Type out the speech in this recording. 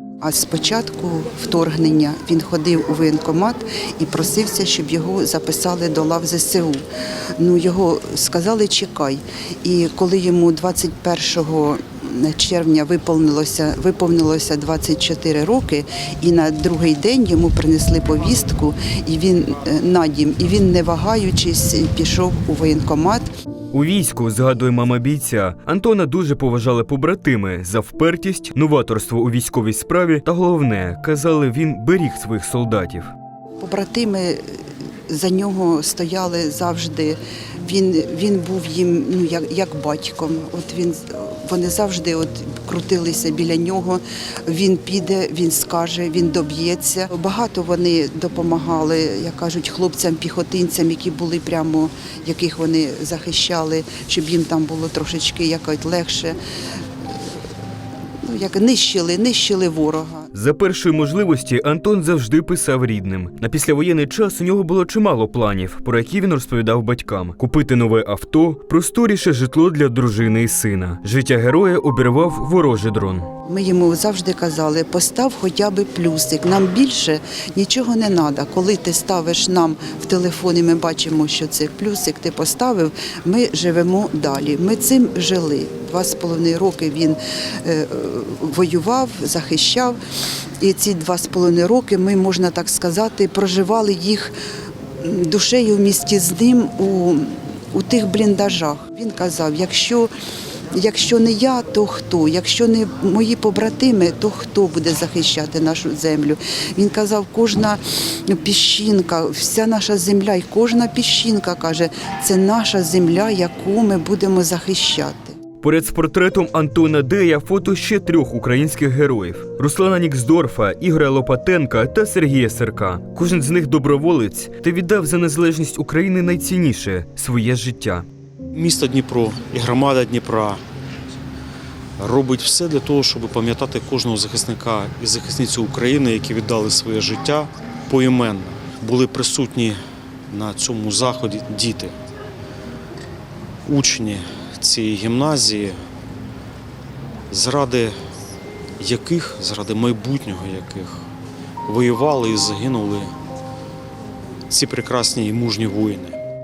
А спочатку вторгнення він ходив у воєнкомат і просився, щоб його записали до лав ЗСУ. Ну його сказали чекай. І коли йому 21 червня виповнилося, виповнилося 24 роки, і на другий день йому принесли повістку, і він е, на дім, і він, не вагаючись, пішов у воєнкомат. У війську, згадує мама бійця, Антона дуже поважали побратими за впертість, новаторство у військовій справі та головне, казали, він беріг своїх солдатів. Побратими за нього стояли завжди. Він, він був їм ну, як, як батьком. От він, вони завжди от крутилися біля нього. Він піде, він скаже, він доб'ється. Багато вони допомагали, як кажуть, хлопцям-піхотинцям, які були прямо, яких вони захищали, щоб їм там було трошечки якось легше. Ну, як нищили, нищили ворога. За першої можливості Антон завжди писав рідним. На післявоєнний час у нього було чимало планів, про які він розповідав батькам: купити нове авто, просторіше житло для дружини і сина. Життя героя обірвав ворожий дрон. Ми йому завжди казали, постав хоча б плюсик. Нам більше нічого не треба. Коли ти ставиш нам в телефоні, ми бачимо, що це плюсик ти поставив. Ми живемо далі. Ми цим жили. Два з половиною роки він е, воював, захищав. І ці два з половиною роки ми, можна так сказати, проживали їх душею в місті з ним у, у тих бліндажах. Він казав, якщо Якщо не я, то хто? Якщо не мої побратими, то хто буде захищати нашу землю? Він казав, кожна піщинка, вся наша земля, і кожна піщинка каже, це наша земля, яку ми будемо захищати. Поряд з портретом Антона Дея фото ще трьох українських героїв: Руслана Ніксдорфа, Ігоря Лопатенка та Сергія Серка. Кожен з них доброволець та віддав за незалежність України найцінніше своє життя. Місто Дніпро і громада Дніпра робить все для того, щоб пам'ятати кожного захисника і захисницю України, які віддали своє життя поіменно. Були присутні на цьому заході діти, учні цієї гімназії, заради яких, заради майбутнього яких воювали і загинули ці прекрасні і мужні воїни.